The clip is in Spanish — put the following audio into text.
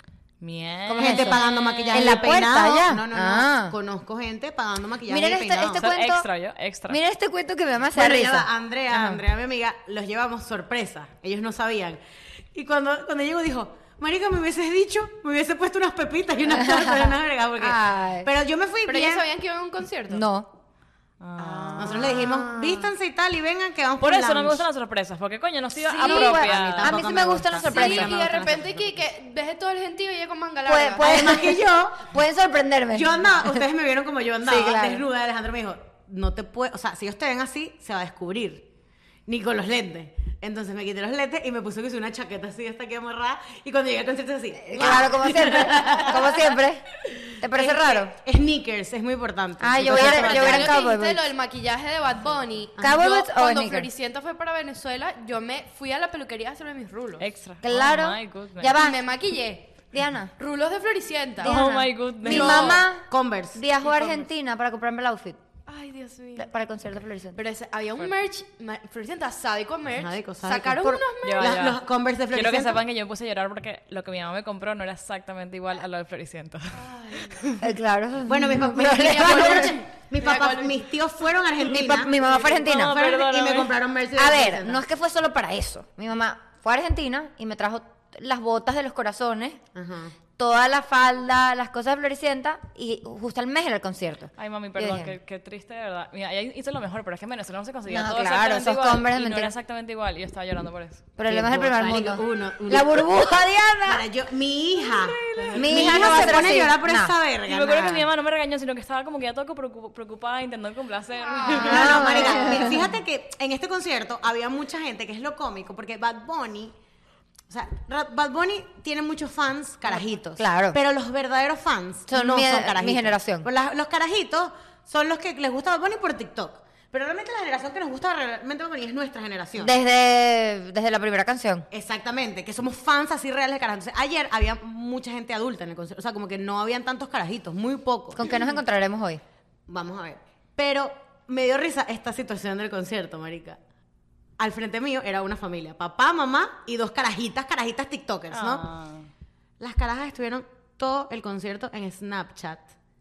Mierda. Como Gente pagando maquillaje ¿En la y peinado. puerta ya? No, no, no. Ah. Conozco gente pagando maquillaje Miren y este, peinado. este Soy cuento. extra yo, extra. Miren este cuento que me más hacer Bueno, ya risa. va, Andrea, Ajá. Andrea, mi amiga, los llevamos sorpresa. Ellos no sabían. Y cuando, cuando llegó dijo, marica, me hubieses dicho, me hubiese puesto unas pepitas y unas tortas y unas vergas", porque- Ay. Pero yo me fui Pero bien. ellos sabían que iban a un concierto. No. Nosotros le Ah. dijimos, vístanse y tal, y vengan que vamos Por un eso no me lounge". gustan las sorpresas, porque coño, no sido Sí, bueno, A mí apropiada. tampoco a mí sí me gustan las Sí, sorpresa. sorpresas. me y de gustan las repente aquí que ves de todo el gentío y llega con manga Pueden, larga. Además que yo, pueden sorprenderme. yo andaba, ustedes me vieron como yo andaba Sí, claro. desnuda. Alejandro me dijo, no te puedes, o sea, si ellos te ven así, se va a descubrir. Ni con los lentes. Entonces me quité los lentes y me puse que hice una chaqueta así hasta aquí amarrada. Y cuando llegué al concierto así. Eh, Claro, como siempre. Como siempre. ¿Te parece Este, raro? Sneakers, es muy importante. Ah, yo voy Entonces, a- para yo voy a allá. Ahora Cowboy que dijiste Boots. lo del maquillaje de Bad Bunny. Cowboy yo, Boots o cuando sneaker. Floricienta fue para Venezuela, yo me fui a la peluquería a hacerme mis rulos. Extra. Claro. Oh my goodness. Ya va. Eh. Y me maquillé. Diana. Rulos de Floricienta. Diana, Oh my goodness. Mi No. mamá Converse. viajó a Argentina para comprarme el outfit Ay, Dios mío. para el concierto de Floricienta. Pero ese- había un merch, ma- Floricienta, sádico merch. Sádico, sádico. Sacaron Por- unos merch. Ya va, Las- ya va. los Converse de Quiero que Floricienta. sepan que yo me puse a llorar porque lo que mi mamá me compró no era exactamente igual a lo de Floricienta. Ah. Eh, claro. Bueno, mis papás, mis, Pero- papás- mis Mira, papás- Coluche. mis tíos fueron a mi, Argentina. pa- mi mamá fue argentina. No, Fueron a- y me perdóname. compraron Mercedes. A ver, no es que fue solo para eso. Mi mamá fue a Argentina y me trajo las botas de los corazones, Ajá. toda la falda, las cosas de Floricienta y justo al mes era el concierto. Ay, mami, Yo perdón, dije, qué, qué triste, de verdad. Mira, ella hizo lo mejor, pero es que en Venezuela no se conseguía No, todo claro, exactamente esos igual. hombres, y no mentira. era exactamente igual, y yo estaba llorando por eso. Problemas del Qué primer guay, mundo. uno- uno- La burbuja, Para Diana. yo, mi hija. Mi hija no va a se ser pone así. a llorar por No. esa Y verga. me acuerdo nada. que mi mamá no me regañó, sino que estaba como que ya todo preocup- preocupada, intentando complacer. No, no, marica, Ah. mi- Fíjate que en este concierto había mucha gente, que es lo cómico, porque Bad Bunny. O sea, Ra- Bad Bunny tiene muchos fans carajitos. Claro. Pero los verdaderos fans Son no mi- son carajitos. mi generación. Pues las- los carajitos son los que les gusta Bad Bunny por TikTok. Pero realmente la generación que nos gusta realmente Bad Bunny es nuestra generación. Desde, desde la primera canción. Exactamente, que somos fans así reales de carajitos. Entonces, ayer había mucha gente adulta en el concierto. O sea, como que no habían tantos carajitos, muy pocos. ¿Con qué nos encontraremos hoy? Vamos a ver. Pero me dio risa esta situación del concierto, marica. Al frente mío era una familia, papá, mamá y dos carajitas, carajitas TikTokers, ¿no? Ah. Las carajas estuvieron todo el concierto en Snapchat,